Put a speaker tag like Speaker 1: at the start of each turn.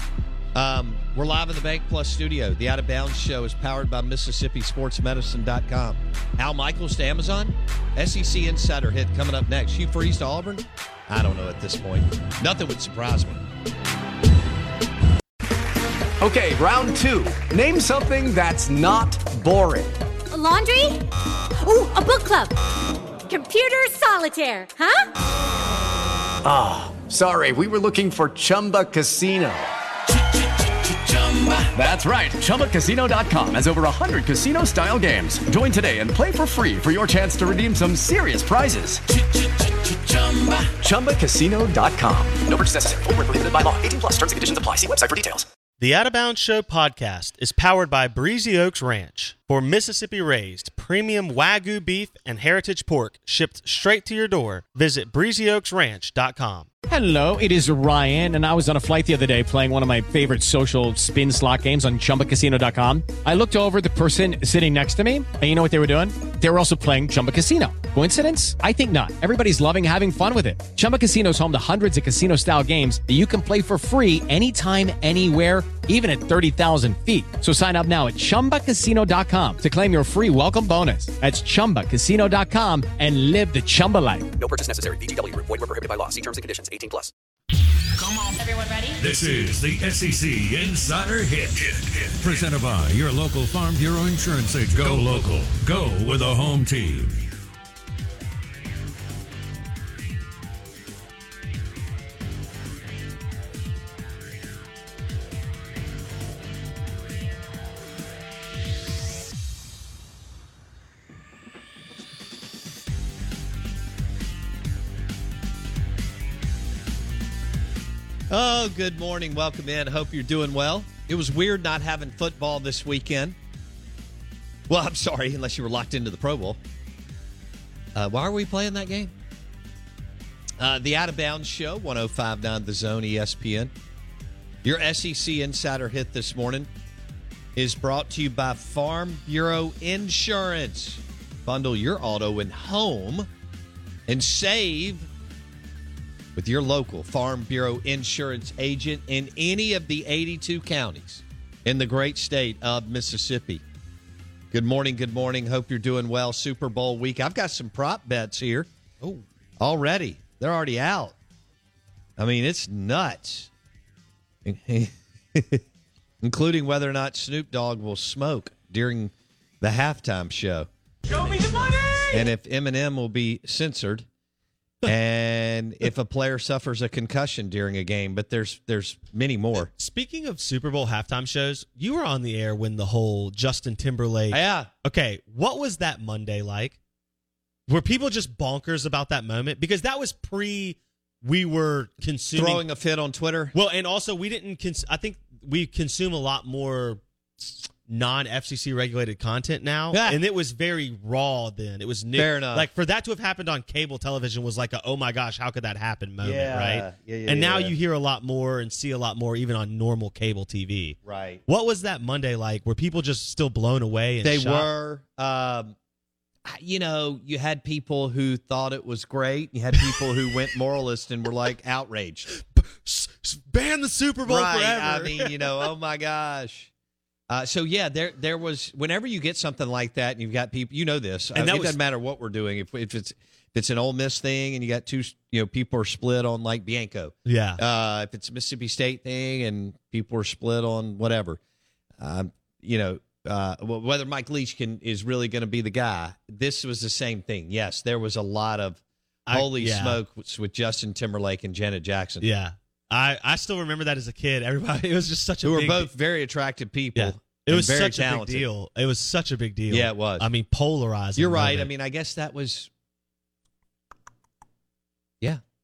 Speaker 1: Um, we're live in the Bank Plus studio. The Out of Bounds show is powered by MississippiSportsMedicine.com. Al Michaels to Amazon. SEC Insider hit coming up next. Hugh Freeze to Auburn. I don't know at this point. Nothing would surprise me.
Speaker 2: Okay, round two. Name something that's not boring.
Speaker 3: A laundry? Ooh, a book club. Computer solitaire, huh?
Speaker 2: Ah, sorry, we were looking for Chumba Casino. That's right, ChumbaCasino.com has over 100 casino style games. Join today and play for free for your chance to redeem some serious prizes. ChumbaCasino.com. No purchase necessary, forward prohibited by law, 18 plus terms and conditions apply. See website for details.
Speaker 4: The Out of Bounds Show podcast is powered by Breezy Oaks Ranch. For Mississippi raised premium Wagyu beef and heritage pork shipped straight to your door, visit breezyoaksranch.com.
Speaker 5: Hello, it is Ryan, and I was on a flight the other day playing one of my favorite social spin slot games on chumbacasino.com. I looked over at the person sitting next to me, and you know what they were doing? They were also playing Chumba Casino. Coincidence? I think not. Everybody's loving having fun with it. Chumba Casino is home to hundreds of casino style games that you can play for free anytime, anywhere, even at 30,000 feet. So sign up now at chumbacasino.com to claim your free welcome bonus. That's chumbacasino.com and live the Chumba life.
Speaker 2: No purchase necessary. BGW. Void were prohibited by law. See terms and conditions. 18 plus.
Speaker 6: Come on. Everyone ready?
Speaker 7: This is the SEC Insider Hit. Presented by your local Farm Bureau Insurance Agent. Go local. Go with a home team.
Speaker 1: Oh, good morning. Welcome in. Hope you're doing well. It was weird not having football this weekend. Well, I'm sorry, unless you were locked into the Pro Bowl. Uh, why are we playing that game? Uh, the Out of Bounds Show, 1059 The Zone, E ESPN. Your SEC Insider hit this morning is brought to you by Farm Bureau Insurance. Bundle your auto and home and save with your local Farm Bureau Insurance agent in any of the 82 counties in the great state of Mississippi. Good morning. Good morning. Hope you're doing well. Super Bowl week. I've got some prop bets here.
Speaker 4: Oh,
Speaker 1: already they're already out. I mean, it's nuts, including whether or not Snoop Dogg will smoke during the halftime show,
Speaker 7: Show me the money.
Speaker 1: and if Eminem will be censored, and if a player suffers a concussion during a game. But there's there's many more.
Speaker 4: Speaking of Super Bowl halftime shows, you were on the air when the whole Justin Timberlake.
Speaker 1: Yeah.
Speaker 4: Okay, what was that Monday like? Were people just bonkers about that moment? Because that was pre we were consuming
Speaker 1: Throwing a fit on Twitter.
Speaker 4: Well, and also we didn't. Cons- I think we consume a lot more non FCC regulated content now,
Speaker 1: Yeah.
Speaker 4: and it was very raw then. It was new.
Speaker 1: Fair enough.
Speaker 4: Like for that to have happened on cable television was like a oh my gosh, how could that happen moment,
Speaker 1: Yeah.
Speaker 4: right?
Speaker 1: Yeah, yeah,
Speaker 4: and now
Speaker 1: yeah.
Speaker 4: you hear a lot more and see a lot more even on normal cable TV.
Speaker 1: Right.
Speaker 4: What was that Monday like? Were people just still blown away? And
Speaker 1: they
Speaker 4: shocked?
Speaker 1: were um you know you had people who thought it was great you had people who went moralist and were like outraged
Speaker 4: ban the Super Bowl
Speaker 1: right
Speaker 4: forever.
Speaker 1: i mean you know oh my gosh uh, so yeah, there there was whenever you get something like that, and you've got people, you know this.
Speaker 4: And
Speaker 1: uh,
Speaker 4: that
Speaker 1: it
Speaker 4: was-
Speaker 1: doesn't matter what we're doing. If, if it's if it's an Ole Miss thing, and you got two, you know, people are split on like Bianco.
Speaker 4: Yeah.
Speaker 1: Uh, if it's a Mississippi State thing, and people are split on whatever, um, you know, uh, wh- whether Mike Leach can is really going to be the guy. This was the same thing. Yes, there was a lot of
Speaker 4: I-
Speaker 1: holy
Speaker 4: yeah.
Speaker 1: smoke with, with Justin Timberlake and Janet Jackson.
Speaker 4: Yeah. I, I still remember that as a kid. Everybody, it was just such a
Speaker 1: who were
Speaker 4: big-
Speaker 1: both very attractive people.
Speaker 4: Yeah. It
Speaker 1: and
Speaker 4: was
Speaker 1: very
Speaker 4: such a
Speaker 1: talented.
Speaker 4: big deal. It was such a big deal.
Speaker 1: Yeah, it was.
Speaker 4: I mean, polarizing.
Speaker 1: You're right. I
Speaker 4: moment.
Speaker 1: mean, I guess that was. Yeah,